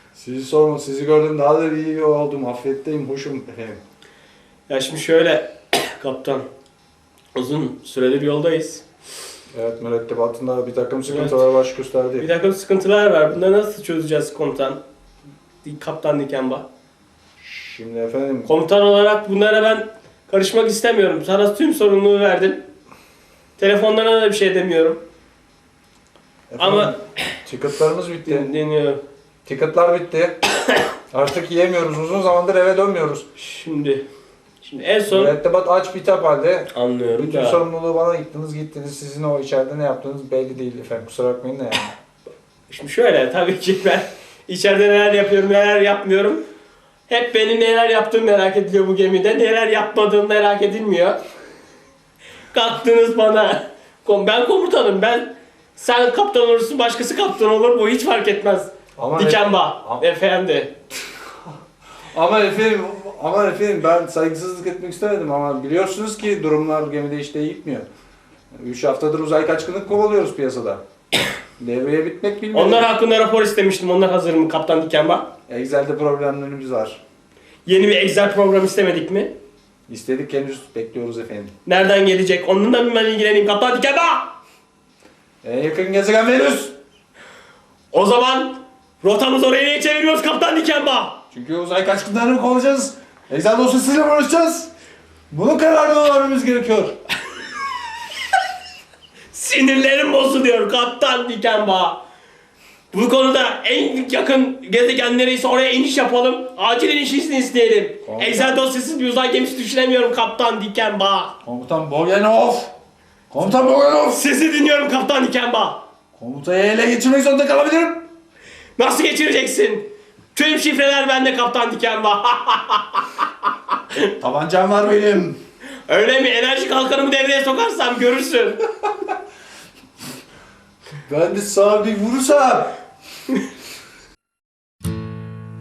Sizi sorma, sizi gördüm daha da iyi oldum. Affiyetteyim, hoşum efendim. Ya şimdi şöyle kaptan. Uzun süredir yoldayız. Evet, mürettebatında bir takım sıkıntılar baş Bir gösterdi. takım sıkıntılar var. Bunları nasıl çözeceğiz komutan? Kaptan Dikenbah. Şimdi efendim, Komutan olarak bunlara ben karışmak istemiyorum. Sana tüm sorumluluğu verdim. Telefonlarına da bir şey demiyorum. efendim Ama- ticketlarımız bitti. Din- Dinliyorum. Ticketlar bitti. Artık yiyemiyoruz. Uzun zamandır eve dönmüyoruz. Şimdi şimdi en son Mürettebat aç bitap halde. anlıyorum Bütün da. sorumluluğu bana yıktınız gittiniz. Sizin o içeride ne yaptığınız belli değil efendim. Kusura bakmayın da yani. Şimdi şöyle tabii ki ben içeride neler yapıyorum neler yapmıyorum. Hep benim neler yaptığım merak ediliyor bu gemide. Neler yapmadığım merak edilmiyor. Kalktınız bana. Ben komutanım ben. Sen kaptan olursun başkası kaptan olur bu hiç fark etmez. Ama Dikenbağ Ama- efendi. Ama efendim, ama efendim ben saygısızlık etmek istemedim ama biliyorsunuz ki durumlar gemide işte iyi gitmiyor. 3 haftadır uzay kaçkınlık kovalıyoruz piyasada. Devreye bitmek bilmiyor. Onlar hakkında rapor istemiştim. Onlar hazır mı kaptan Dikenbağ? Excel'de problemlerimiz var. Yeni bir Excel program istemedik mi? İstedik henüz bekliyoruz efendim. Nereden gelecek? Onunla mı ben ilgileneyim kaptan Dikenbağ? En yakın gezegen Venüs. O zaman rotamızı oraya niye çeviriyoruz kaptan Dikenbağ? Çünkü uzay kaçkınlarını kovalayacağız. Excel dosyasıyla uğraşacağız. Bunun kararını vermemiz gerekiyor. Sinirlerim bozuluyor kaptan Dikenbağ. Bu konuda en yakın gezegen neresi oraya iniş yapalım. Acil iniş izni isteyelim. Tamam. Excel dosyasız bir uzay gemisi düşünemiyorum kaptan Dikenbağ. Komutan Bogenov. Komutan Bogenov. Sizi dinliyorum kaptan Dikenbağ. Komutayı ele geçirmek zorunda kalabilirim. Nasıl geçireceksin? Tüm şifreler bende kaptan Dikenbağ. Tabancam var benim. Öyle mi? Enerji kalkanımı devreye sokarsam görürsün. Ben de sana bir vurursam.